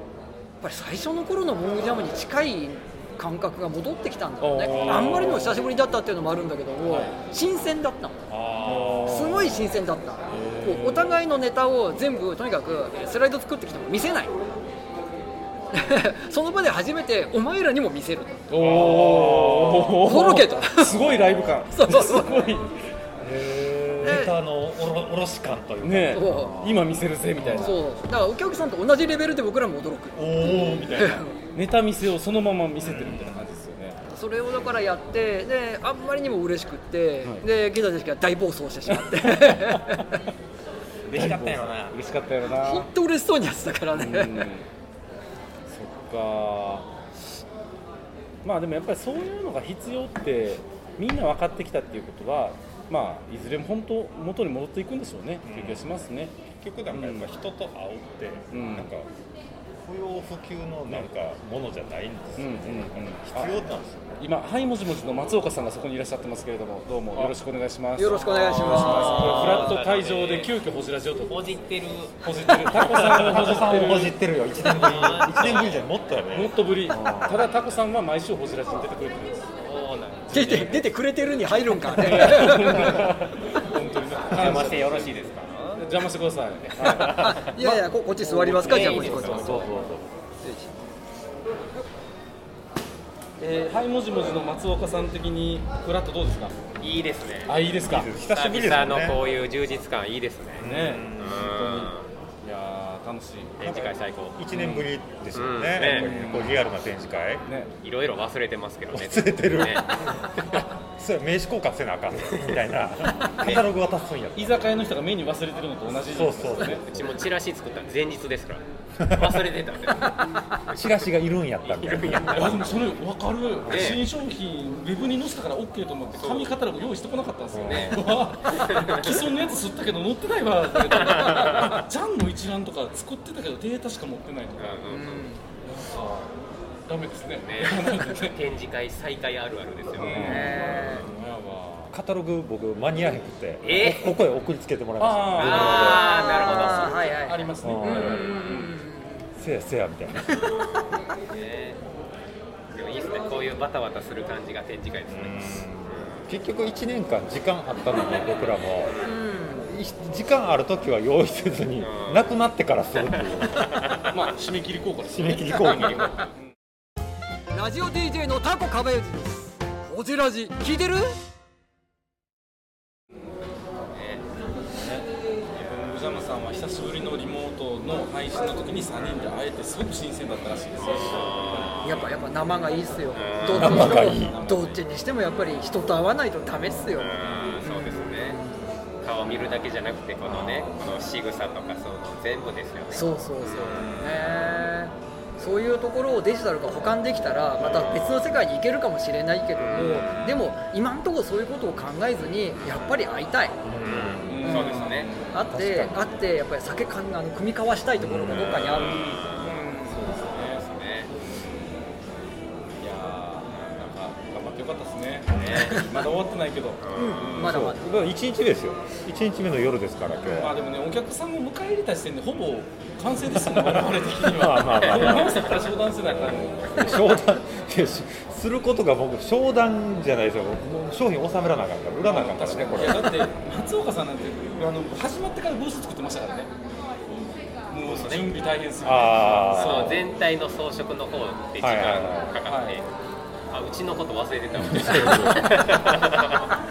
ぱり最初の頃のモングジャムに近い感覚が戻ってきたんだろうおねーあんまりにも久しぶりだったっていうのもあるんだけども、はい新鮮だったのあすごい新鮮だったこうお互いのネタを全部とにかくえースライド作ってきても見せない その場で初めてお前らにも見せるおお驚けたすごいライブ感そうそうそうすごいネタのおろおろし感というか、ねそ今見せるぜみたいなそうだからお客さんと同じレベルで僕らも驚くおおみたいなネタ見せをそのまま見せてるみたいな感じですよねそれをだからやってであんまりにも嬉しくって、はいで現在ですけど大暴走してしまって嬉しかったよな嬉しかったやろな本当嬉しそうにやってたからね、うんそっかまあでもやっぱりそういうのが必要ってみんな分かってきたっていうことはまあいずれも本当元に戻っていくんでしょうねっていう気がしますね、結局なんかやっぱ人と会うって、うんなんか不要不急のなんかものじゃないんですよね、うんうんうん必要なんですよね今はいもじもじの松岡さんがそこにいらっしゃってますけれどもどうもよろしくお願いしますよろしくおいし願いしまますこれフラット会場で急遽ホジラジオとほじってるほじってるタコさんをほじってるほじってるよ1年ぶり1年ぶりじゃもっとやもねっとぶりただタコさんは毎週ホジラジに出てくれて るんですそうなんです す出て出てくれてるに入るんか本当にね邪魔してよろしいですか邪魔してください、いやいやここっち座りますかいいじゃであすこっよちこっちそうそうえー、はいもじもじの松岡さん的にフラットどうですかいいですねあいいですか久しぶりです久よ々のこねういう充実感いいですねねうんいやー楽しい展示会最高1年ぶりですようんね、やねっぱりねこうリアルな展示会ねいろいろ忘れてますけどね忘れてるねそれ名刺交換せなあかんみたいなカタログ渡すんや居酒屋の人がメニュー忘れてるのと同じそうそうですねうちもチラシ作ったの前日ですから 忘れてたんでチラシがいるんやったみいたいるんなやあでもそれ分かる、ね新商品ウェブに載せたから OK と思って紙カタログ用意してこなかったんですよねうわ 既存のやつ吸ったけど載ってないわって言ってジャンの一覧とか作ってたけどデータしか持ってないとかなんかうんうんうんダメですね ね展示会再開あるあるですよねやばカタログ僕間に合わへんくて、えここへ送りつけてもらいましたあーああーはいはいありますねうんせやせやみたいなーなるほどねでもいいですねこういうバタバタする感じが展示会ですね結局1年間時間あったのに僕らもい時間ある時は用意せずにうんなくなってからするっていうまあ締め切り効果です締め切り攻撃 ラジオ DJ のタコ壁内ですおじラジ聞いてるムジャムさんは久しぶりのリモートの配信の時に3人で会えてすごく新鮮だったらしいですよやっぱやっぱ生がいいっすよどっち生がいにいしてもどっちにしてもやっぱり人と会わないとダメっすようんそうですね顔見るだけじゃなくてこのねこの仕草とかそういうの全部ですよねそうそうそうねえそういうところをデジタルが補完できたらまた別の世界に行けるかもしれないけどもでも今のところそういうことを考えずにやっぱり会いたいうんそうですね会って会ってやっぱり酒かんあの組み交わしたいところがどっかにあるそうですねいやーなんか頑張ってよかったですねまだ終わってないけどまだまだだ1日ですよ1日目の夜ですから今日まあはでもねお客さんを迎え入れた時点でほぼ完成ですよね我々的にまあまあまあまはあ 直せたら商談せないから商談いやしすることが僕商談じゃないですよもう商品納めらなあかんから売らなあかんからねこいれやだって松岡さんなんてあの始まってからブース作ってましたからねもう準備大変ですよあそあう全体の装飾の方で時間かかってあうちのこと忘 れてたみたいあんな